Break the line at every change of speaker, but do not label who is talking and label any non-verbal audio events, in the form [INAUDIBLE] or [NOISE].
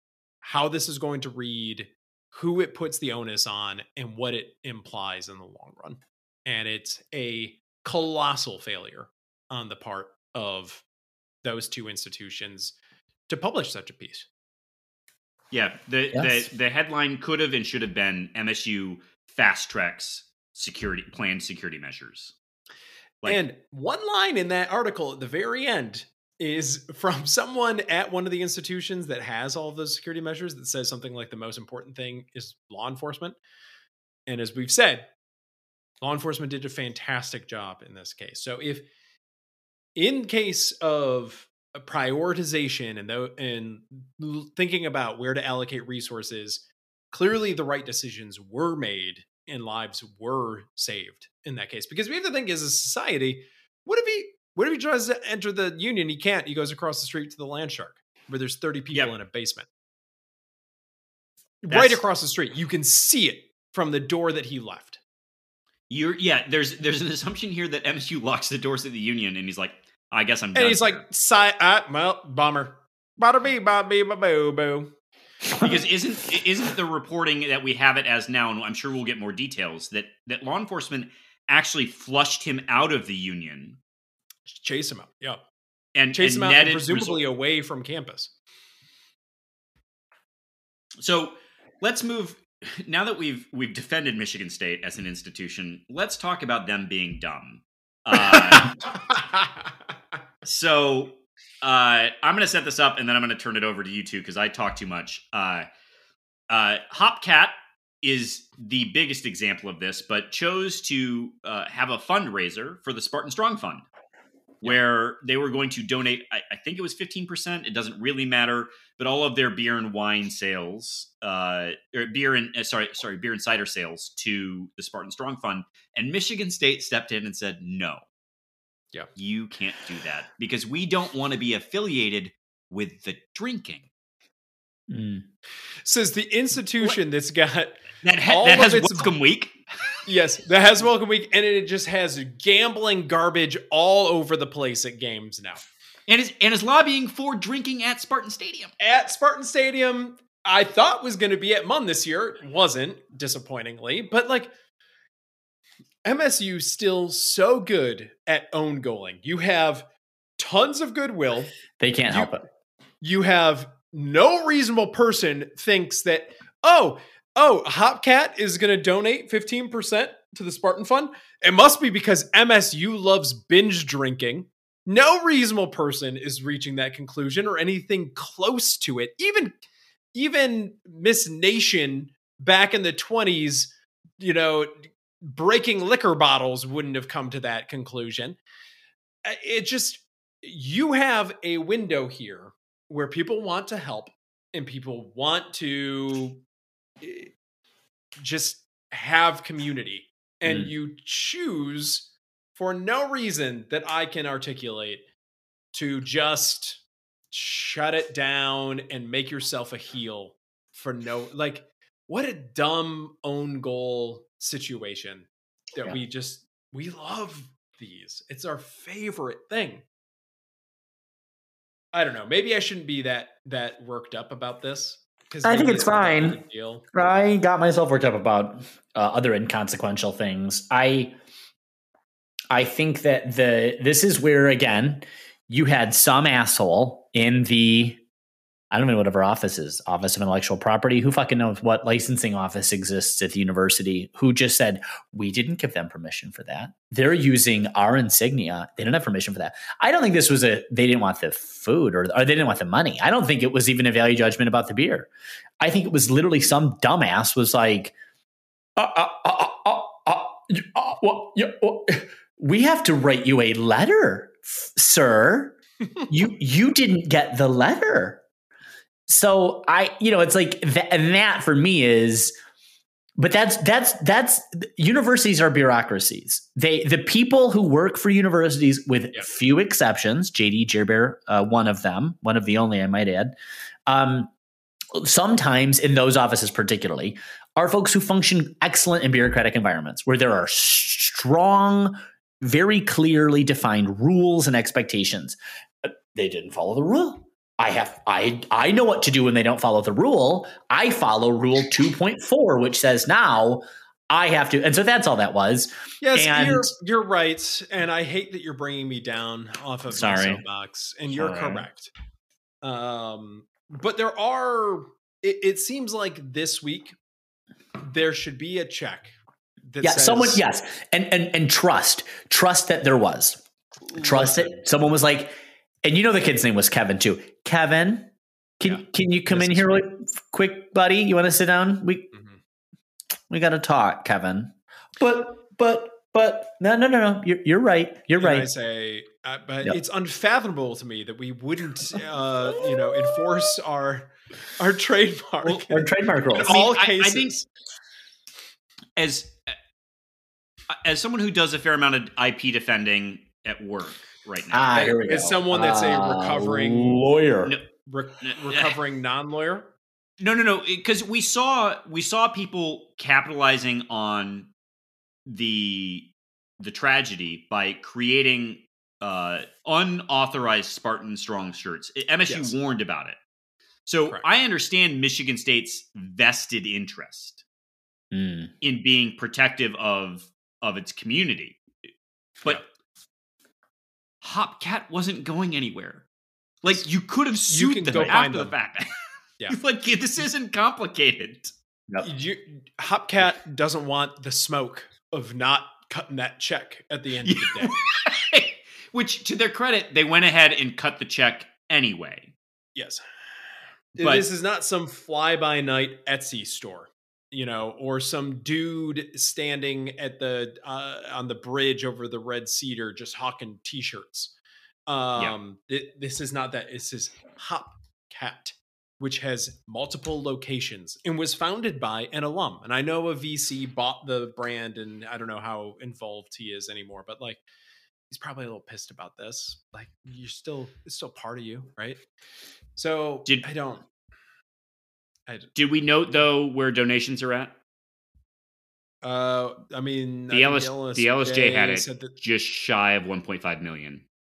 how this is going to read, who it puts the onus on, and what it implies in the long run. And it's a colossal failure on the part of those two institutions to publish such a piece.
Yeah, the
Yes.
the the headline could have and should have been MSU fast tracks security planned security measures. Like-
and one line in that article at the very end is from [LAUGHS] someone at one of the institutions that has all of those security measures that says something like the most important thing is law enforcement. And as we've said, law enforcement did a fantastic job in this case. So if in case of prioritization and though and thinking about where to allocate resources, clearly the right decisions were made and lives were saved in that case. Because we have to think as a society, what if he what if he tries to enter the union? He can't. He goes across the street to the land shark where there's 30 people yep. in a basement. That's, right across the street. You can see it from the door that he left.
You're yeah, there's there's an assumption here that MSU locks the doors of the union and he's like, I guess I'm
and
done.
he's like, si- uh, well, bomber. Bada bee, bada bee, boo, boo.
Because isn't isn't the reporting that we have it as now, and I'm sure we'll get more details that that law enforcement actually flushed him out of the union,
chase him out, yeah,
and
chase
and
him out, and presumably away from campus.
So let's move. Now that we've we've defended Michigan State as an institution, let's talk about them being dumb. [LAUGHS] Uh, so uh, I'm going to set this up and then I'm going to turn it over to you two because I talk too much. Uh, uh, Hopcat is the biggest example of this, but chose to uh, have a fundraiser for the Spartan Strong Fund, where they were going to donate. I, I, think it was 15%. It doesn't really matter, but all of their beer and wine sales, uh, or beer and uh, sorry, sorry, beer and cider sales to the Spartan Strong Fund. And Michigan State stepped in and said, "No,
yeah.
You can't do that because we don't want to be affiliated with the drinking.
Mm. Says the institution what? that's got
that, ha- that has welcome week. [LAUGHS]
yes, that has welcome week, and it just has gambling garbage all over the place at games now.
And is and is lobbying for drinking at Spartan Stadium.
At Spartan Stadium, I thought was going to be at Munn this year. It wasn't, disappointingly. But like MSU still so good at own goaling. You have tons of goodwill.
They can't you, help it.
You have no reasonable person thinks that, oh, oh, Hopcat is going to donate 15% to the Spartan Fund. It must be because MSU loves binge drinking. No reasonable person is reaching that conclusion or anything close to it. Even even Miss Nation back in the 20s, you know, breaking liquor bottles wouldn't have come to that conclusion. Uh, it just, you have a window here where people want to help and people want to eh, just have community. And mm. you choose for no reason that I can articulate to just shut it down and make yourself a heel for no like what a dumb own goal situation that yeah. we just we love these. It's our favorite thing. I don't know. Maybe I shouldn't be that that worked up about this.
Because I think it's fine. I got myself worked up about uh, other inconsequential things. I I think that the this is where again you had some asshole in the I don't even know whatever office is, Office of Intellectual Property. Who fucking knows what licensing office exists at the university? Who just said we didn't give them permission for that? They're using our insignia. They didn't have permission for that. I don't think this was a. They didn't want the food or, or they didn't want the money. I don't think it was even a value judgment about the beer. I think it was literally some dumbass was like, uh, uh, uh, well, [LAUGHS] we have to write you a letter, sir. you you didn't get the letter so I, you know, it's like th- and that for me is, but that's that's that's universities are bureaucracies. They the people who work for universities, with yep. few exceptions, JD Gerber, uh, one of them, one of the only, I might add. Um, sometimes in those offices, particularly, are folks who function excellent in bureaucratic environments where there are strong, very clearly defined rules and expectations. Uh, they didn't follow the rule I have I I know what to do when they don't follow the rule. I follow rule 2.4 which says now I have to and so that's all that was.
Yes, and, you're you're right and I hate that you're bringing me down off of sorry. my soapbox and you're correct. Um but there are it, it, seems like this week there should be a check
yeah, says, someone yes. And and and trust. Trust that there was. Trust listen. it. Someone was like And you know the kid's name was Kevin too. Kevin, can
Yeah.
can you come
This
in here really quick, buddy? You want to sit down? We
Mhm.
we got to talk, Kevin. But but but no no no no. You're you're right. You're
And I say, uh, but
Yep.
it's unfathomable to me that we wouldn't, uh, you know, enforce our our trademark.
Well,
Or trademark
in
rules.
mean,
all
I- I
cases.
think- as as someone who does a fair amount of IP defending at work right now.
Ah, here we go.
As someone that's a
Ah,
recovering-
lawyer.
No.
Re- [LAUGHS] recovering non-lawyer.
No, no, no. Because we saw we saw people capitalizing on the the tragedy by creating uh, unauthorized Spartan Strong shirts. MSU
Yes.
warned about it, so
Correct.
I understand Michigan State's vested interest
Mm.
in being protective of of its community, but Hopcat wasn't going anywhere. Like you could have sued
can
them
go
after
find
the fact. [LAUGHS]
Yeah.
like this isn't complicated.
You, Hopcat doesn't want the smoke of not cutting that check at the end of the day. [LAUGHS]
Which, to their credit, they went ahead and cut the check anyway.
Yes.
But-
this is not some fly by night Etsy store, you know, or some dude standing at the uh, on the bridge over the red cedar just hawking t-shirts. Um thi- this is not that. This is Hopcat, which has multiple locations and was founded by an alum. And I know a VC bought the brand and I don't know how involved he is anymore, but like he's probably a little pissed about this. Like you're still it's still part of you, right? So
Did-
I don't
Did we note though where donations are at?
uh I mean
The
I
LS,
think
the LSJ had
LSJ
it
that-
just shy of 1.5 million.